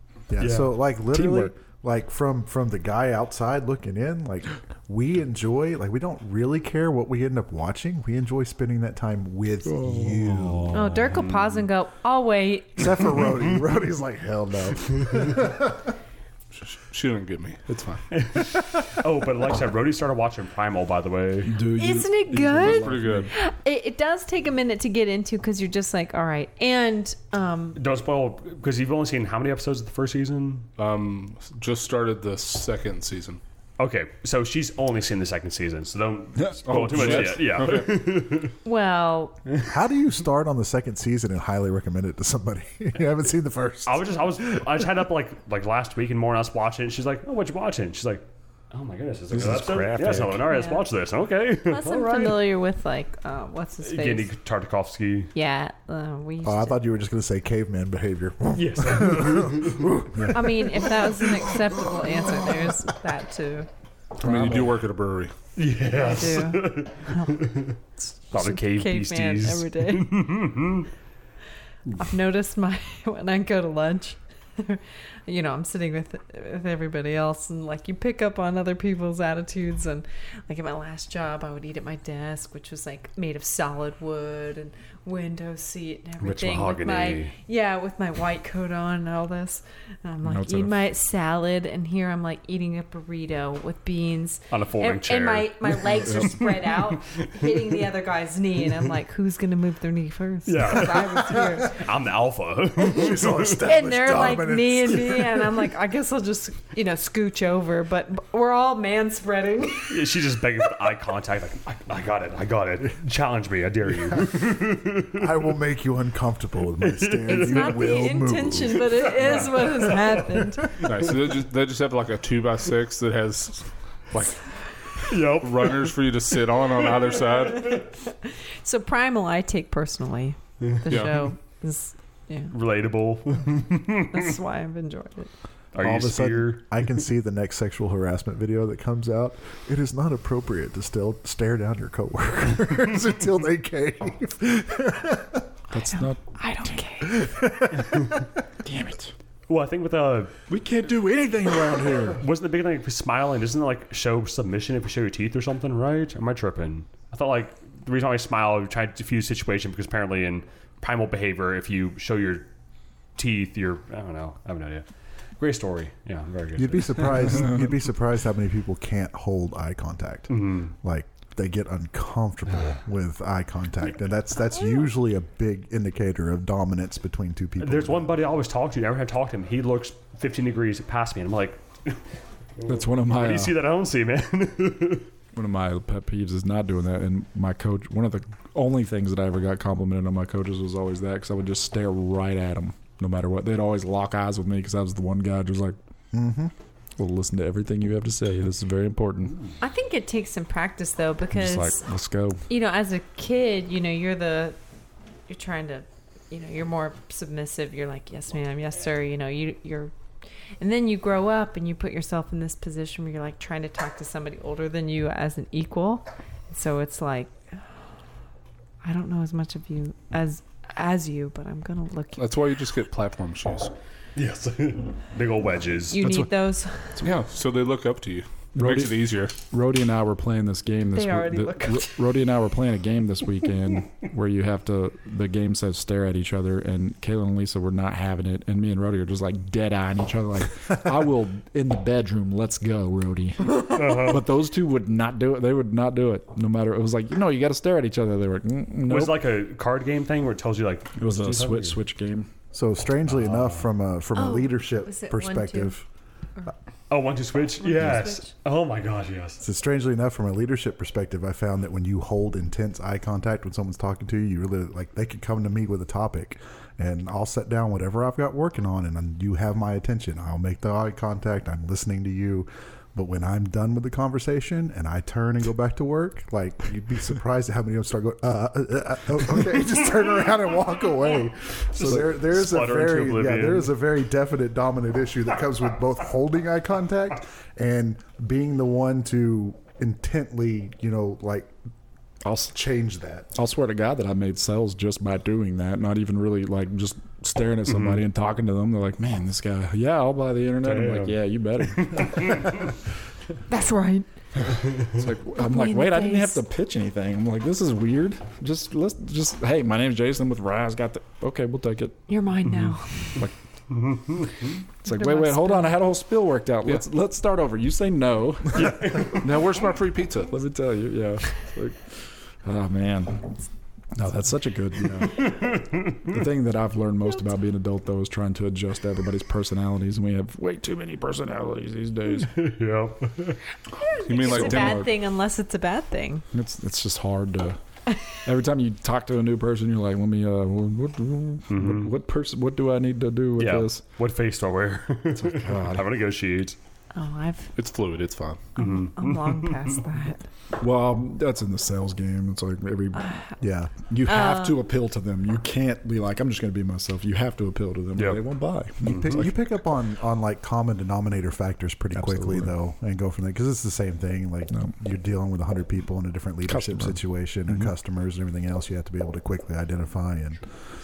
Yeah. Yeah. So like literally Teamwork. like from from the guy outside looking in, like we enjoy like we don't really care what we end up watching. We enjoy spending that time with you. Oh, Dirk will pause and go, I'll wait. Except for Rody. Rody's like, hell no. She didn't get me. It's fine. Oh, but like I said, Rody started watching Primal, by the way. Dude, Isn't it good? Pretty good. It, it does take a minute to get into because you're just like, all right. And um, Don't spoil because you've only seen how many episodes of the first season? Um, just started the second season. Okay, so she's only seen the second season, so don't spoil Oh, too much shit. yet. Yeah, well, How do you start on the second season and highly recommend it to somebody? you haven't seen the first. I was just I was I just had up like like last week and more, and I was watching. And she's like, "Oh, what you watching?" She's like, "Oh my goodness, it's a good episode." Yeah, so, all right, let's Yeah. watch this. Okay, plus I'm familiar with, like, uh, what's his Gendy face? Tartakovsky. Yeah. Uh, we used Oh, I to- thought you were just going to say caveman behavior. Yes, I mean, if that was an acceptable answer, there's that too. I mean, you do work at a brewery. yes. Too. A lot of cave caveman beasties. every day. I've noticed my when I go to lunch, you know, I'm sitting with with everybody else, and like you pick up on other people's attitudes. And like at my last job, I would eat at my desk, which was like made of solid wood and window seat and Rich everything. With my, mahogany. yeah, with my white coat on and all this. And I'm like Notes out eating of- my salad, and here I'm like eating a burrito with beans On a folding and, chair. And my, my legs are spread out, hitting the other guy's knee. And I'm like, who's going to move their knee first? Yeah. 'Cause I was here. I'm the alpha. She's all established And they're like dominance. knee and knee. And I'm like, I guess I'll just, you know, scooch over. But b- we're all man spreading. she's just begging for eye contact. Like, I, I got it. I got it. Challenge me. I dare you. I will make you uncomfortable with my stare. It's you not will the intention, but it is what has happened. Nice. So they just they just have like a two by six that has like yep. runners for you to sit on on either side. So Primal, I take personally. The Yeah. show is Yeah, relatable. that's why I've enjoyed it. Are All you of a fear? sudden, I can see the next sexual harassment video that comes out. It is not appropriate to still stare down your coworkers until they cave. That's not. I don't care. Damn it. Well, I think with uh, We can't do anything around here. wasn't the big thing like smiling? Doesn't it like show submission if you show your teeth or something, right? Or am I tripping? I thought like the reason why I smile, you try to diffuse situation because apparently in primal behavior, if you show your teeth, you're I don't know, I have no idea. Great story, yeah, very good. You'd be surprised. you'd be surprised how many people can't hold eye contact. Mm-hmm. Like they get uncomfortable with eye contact, and that's that's usually a big indicator of dominance between two people. There's one buddy I always talk to. Every time I talk to him, he looks 15 degrees past me, and I'm like, That's one of my. "You uh, see that? I don't see, man." one of my pet peeves is not doing that. And my coach, one of the only things that I ever got complimented on my coaches was always that because I would just stare right at them no matter what. They'd always lock eyes with me because I was the one guy just like, mm-hmm. "We'll listen to everything you have to say. This is very important." I think it takes some practice though, I'm just because like, "Let's go." you know, as a kid, you know, you're the, you're trying to, you know, you're more submissive. You're like, yes, ma'am, yes, sir. You know, you you're, and then you grow up and you put yourself in this position where you're like trying to talk to somebody older than you as an equal. So it's like, I don't know as much of you as as you, but I'm gonna look. That's why you just get platform shoes. yes, big old wedges. You That's need what- those. Yeah, so they look up to you. It Right. makes it easier. Rody and I were playing this game this They week. already the- look Ro- Rody and I were playing a game this weekend where you have to. The game says stare at each other, and Kayla and Lisa were not having it, and me and Rody are just like dead eyeing each other, like, "I will in the bedroom. Let's go, Rody." Uh-huh. But those two would not do it. They would not do it, no matter. It was like, no, you got to stare at each other. They were, mm, no. Was it like a card game thing where it tells you like it was a switch switch game. So strangely enough, from a from a Oh, leadership was it one, two? perspective, Oh, one to switch. yes. switch. Oh my god, yes. so strangely enough from a leadership perspective, I found that when you hold intense eye contact when someone's talking to you, you really like they could come to me with a topic, and I'll set down whatever I've got working on, and then you have my attention. I'll make the eye contact. I'm listening to you. But when I'm done with the conversation and I turn and go back to work, like you'd be surprised at how many of them start going, uh, uh, uh, uh, oh, okay, just turn around and walk away. So there, there's a sputter into very, yeah, oblivion. there is a very definite dominant issue that comes with both holding eye contact and being the one to intently, you know, like I'll s- change that. I'll swear to God that I made sales just by doing that, not even really like just staring at somebody and talking to them. They're like, man, this guy, yeah, I'll buy the internet. I'm like, Damn. yeah, you better. That's right. It's like, I'm me like, in wait, the I didn't have face." to pitch anything. I'm like, this is weird. Just let's just, hey, my name's Jason with Rise. Got the okay, we'll take it. You're mine now. Mm-hmm. It's like, What wait, about wait, hold on. I had a whole spill worked out. Yeah. Let's let's start over. You say no. Now, where's my free pizza? Let me tell you, yeah. It's like, oh man. No, that's such a good. You know, the thing that I've learned most about being an adult, though, is trying to adjust to everybody's personalities, and we have way too many personalities these days. Yeah. You mean It's like a Denmark? bad thing unless it's a bad thing. It's it's just hard to. Every time you talk to a new person, you're like, "Let me, uh, what, what, what, what person, what do I need to do with Yeah. this?" What face do I wear? I'm God. gonna negotiate. Oh, I've It's fluid. It's fine. I'm, I'm long past that. Well, that's in the sales game. It's like every Yeah. you have to appeal to them. You can't be like, "I'm just going to be myself." You have to appeal to them. or Yep. They won't buy. Pick- you pick up on on like common denominator factors pretty Absolutely. quickly though and go from there because it's the same thing like you're dealing with 100 people in a different leadership Customer. Mm-hmm. situation and customers and everything else you have to be able to quickly identify and